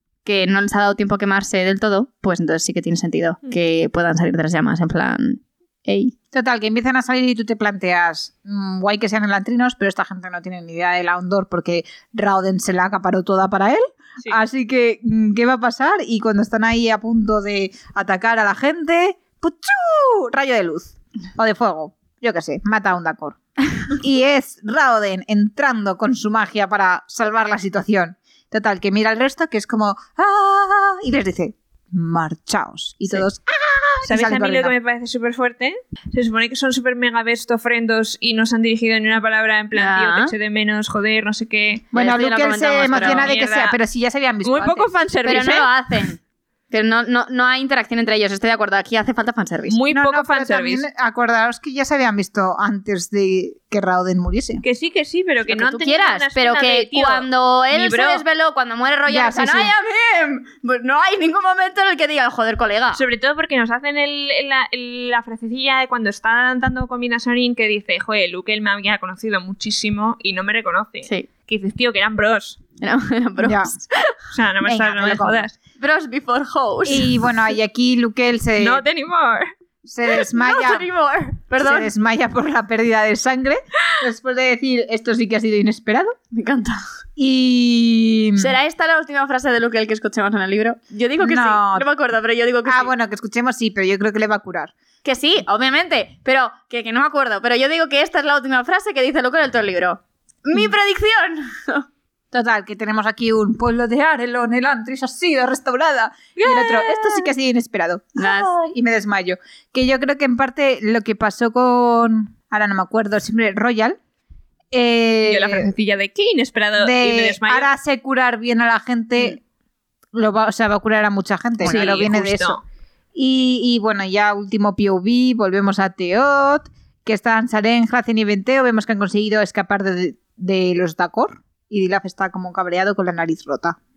que no les ha dado tiempo a quemarse del todo, pues entonces sí que tiene sentido Mm. que puedan salir de las llamas en plan, ¡Ey! Total, que empiezan a salir y tú te planteas, mm, guay que sean elantrinos, pero esta gente no tiene ni idea de la Ondor porque Rauden se la acaparó toda para él. Sí. Así que, mm, ¿qué va a pasar? Y cuando están ahí a punto de atacar a la gente, ¡puchú! Rayo de luz. O de fuego. Yo qué sé, mata a un Dakor. y es Rauden entrando con su magia para salvar la situación. Total, que mira al resto que es como, ¡ah! Y les dice, marchaos. Y Sí. todos, ¡ah! y ¿Sabéis salen a mí lo corriendo. que me parece súper fuerte? Se supone que son súper mega best ofrendos y no se han dirigido ni una palabra en plan, Ya. tío, te eché de menos, joder, no sé qué. Bueno, Esto ya lo Luke él se comentamos, pero emociona de que mierda. sea, pero si ya se habían visto. Muy poco antes. fanservice, Pero no lo ¿eh? hacen. Pero no, no, no hay interacción entre ellos, estoy de acuerdo. Aquí hace falta fanservice. Muy No, no, poco pero fanservice. también Acordaros que ya se habían visto antes de que Rauden muriese. Que sí, que sí, pero que Lo no han tú tenido quieras, una pero escena que de, tío, cuando mi él se bro. desveló, cuando muere Roger, Ya, en plan, sí, sí. "I am him", Pues no hay ningún momento en el que diga, joder, colega. Sobre todo porque nos hacen el, el- la, el- la frasecilla de cuando está dando con Minasarin que dice, joder, Luke él me había conocido muchísimo y no me reconoce. Sí, Que dices, tío, que eran bros. era, era bros. Ya. O sea, no me, Venga, sal- no te me lo compro. jodas. Bros before hoes. Y bueno, y aquí Luke él se, Not anymore. se desmaya. Not anymore. Perdón. Se desmaya por la pérdida de sangre. Después de decir esto sí que ha sido inesperado. Me encanta. Y. ¿Será esta la última frase de Luke el que escuchamos en el libro? Yo digo que No. sí. No me acuerdo, pero yo digo que Ah, sí. bueno, que escuchemos sí, pero yo creo que le va a curar. Que sí, obviamente. Pero que, que no me acuerdo. Pero yo digo que esta es la última frase que dice Luke en el todo el libro. ¡Mi predicción! Total, que tenemos aquí un pueblo de Arelon, el Antris ha sido restaurada. Y el otro, esto sí que ha sido inesperado. Las- Ay, Y me desmayo. Que yo creo que en parte lo que pasó con. Ahora no me acuerdo, siempre Royal. eh, Yo la frasecilla de, qué inesperado. de y me desmayo. Mm. ahora sé curar bien a la gente. Lo va, o sea, va a curar a mucha gente, Sí, pero viene de justo. eso. Y, y bueno, ya último POV, volvemos a Teot, que están Saren, Hracen y Venteo. Vemos que han conseguido escapar de, de los Dakor. Y Dilaf está como cabreado con la nariz rota.